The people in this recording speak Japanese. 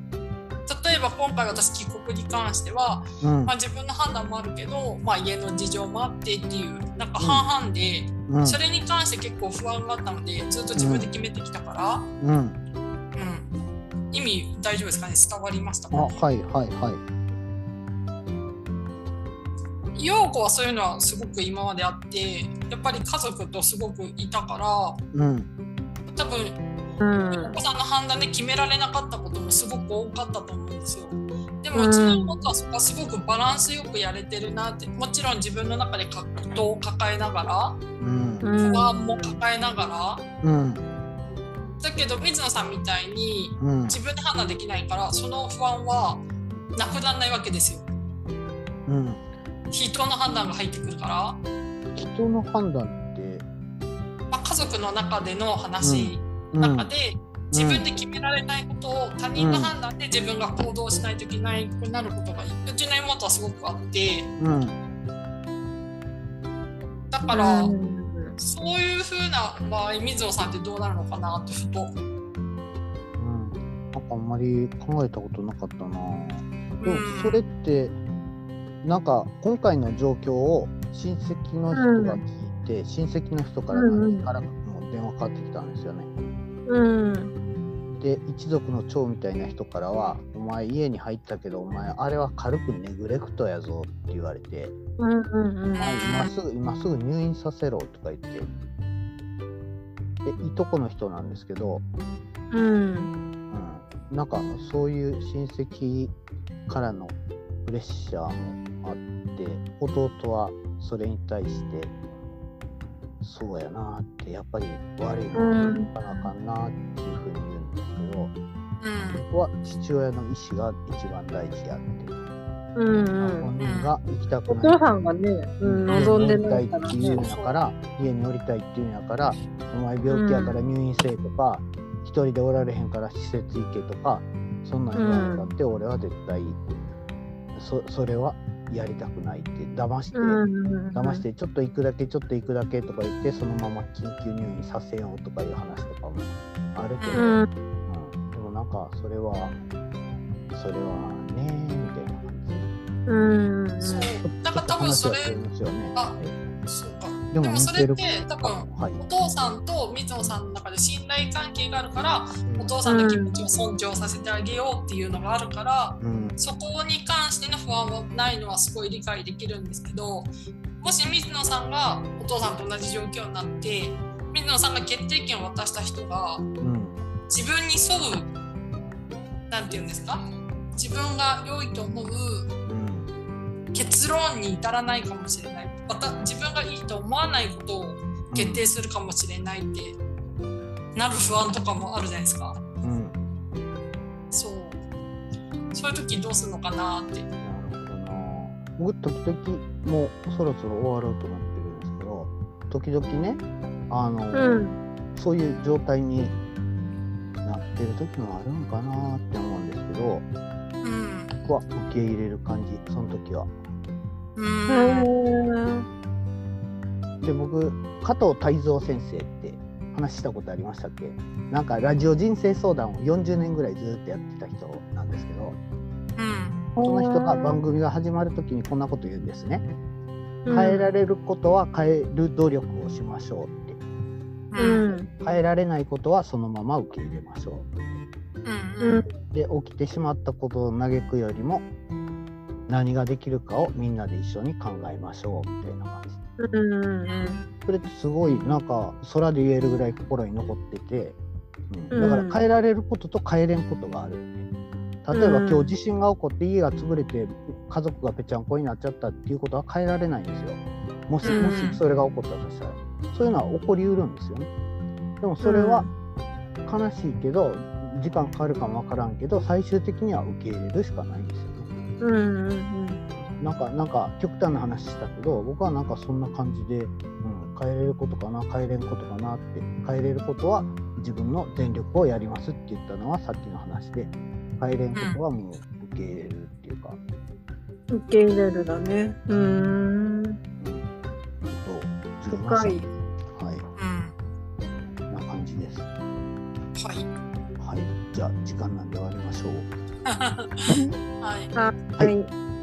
例えば今回私帰国に関しては、うんまあ、自分の判断もあるけど、まあ、家の事情もあってっていうなんか半々で、うんそれに関して結構不安があったのでずっと自分で決めてきたから、うんうん、意味大丈夫ですかね伝わりましたあか、ねはいはいはい陽子はそういうのはすごく今まであってやっぱり家族とすごくいたかうらん多分うんお子さんの判断で決められなかったこともすごく多かったと思うんですよ。でうもんうちの妹はそこはすごくバランスよくやれてるなってもちろん自分の中で葛藤を抱えながうんうらん不安も抱えながらうんだけど水野さんみたいにうん自分で判断できないからその不安はなくならないわけですよ。うん人の判断が入ってくるから、人の判断ってまあ、家族の中での話うのん中で自分で決められないことを他人の判断で自分が行動しないといけないくなることがうちの妹はすごくあってうんだからうんそういう風な場合水野さんってどうなるのかなってふと、ううんなんかあんまり考えたことなかったなでもん、それってなんか今回の状況を親戚の人が聞いて、親戚の人からうんう何んからかも電話かかってきたんですよね。うんで一族の長みたいな人からは「お前家に入ったけどお前あれは軽くネグレクトやぞ」って言われてうんうんう「ん今すぐ今すぐ入院させろ」とか言ってでいとこの人なんですけど、うんうん、なんかそういう親戚からのプレッシャーもあって弟はそれに対してそうやなってやっぱり悪いことうんかなあかんなっていうふうに言うんですけどうんここは父親の意思が一番大事やって、うん本人が行きたくおない父さんがね、うん、望んでないから家にね降りたいって言うんやから家に降りたいって言うんやからお前病気やから入院せえとか、一人でおられへんから施設行けとかそんなん言われたって俺は絶対、そそれはやりたくないって騙して、うん騙してちょっと行くだけちょっと行くだけとか言ってそのまま緊急入院させようとかいう話とかもあるけど、ううんんでもなんかそれはそれはねみたいな感じ。うんそうだから多分それそうかででももそれって多分はいお父さんと水野さんの中で信頼関係があるからおう父さんの気持ちを尊重させてあげようっていうのがあるから、んそこに関しての不安はないのはすごい理解できるんですけどもし水野さんがお父さんと同じ状況になって水野さんが決定権を渡した人がうん自分に沿うなんて言うんですか自分が良いと思ううん結論に至らないかもしれないまた自分がいいと思わないことを決定するかもしれないってなる不安とかもあるじゃないですかうんそうそういう時どうするのかなってなるほどな僕時々もうそろそろ終わろうと思ってるんですけど時々ねあの、うんそういう状態になっってる時もあるんかなって思うんですけどうん僕は受け入れる感じその時は。うんで僕加藤泰造先生って話したことありましたっけなんかラジオ人生相談を40年ぐらいずっとやってた人なんですけどうんその人が番組が始まる時にこんなこと言うんですね。うん変えられることは変える努力をしましょうってううんん変えられないことはそのまま受け入れましょうんうで起きてしまったことを嘆くよりも何ができるかをみんなで一緒に考えましょうみたいな感じうんうんそれってすごいなんか空で言えるぐらい心に残ってて、うん、だうんから変えられることと変えれんことがある。例えばうん今日地震が起こって家が潰れて家族がぺちゃんこになっちゃったっていうことは変えられないんですよ。もしうんもしそれが起こったとしたら、そういうのは起こりうるんですよね。でもそれは悲しいけど時間かかるかもわからんけど最終的には受け入れるしかないんですよね。うんうんなんかなんか極端な話したけど僕はなんかそんな感じで、うん、変えれることかな変えれんことかなって変えれることは自分の全力をやりますって言ったのはさっきの話で変えれんことはもう受け入れるっていうか、受け入れるだねうんうん、ことを深はいいうんこんな感じですははい。いじゃあ時間なんで終わりましょうはい。はい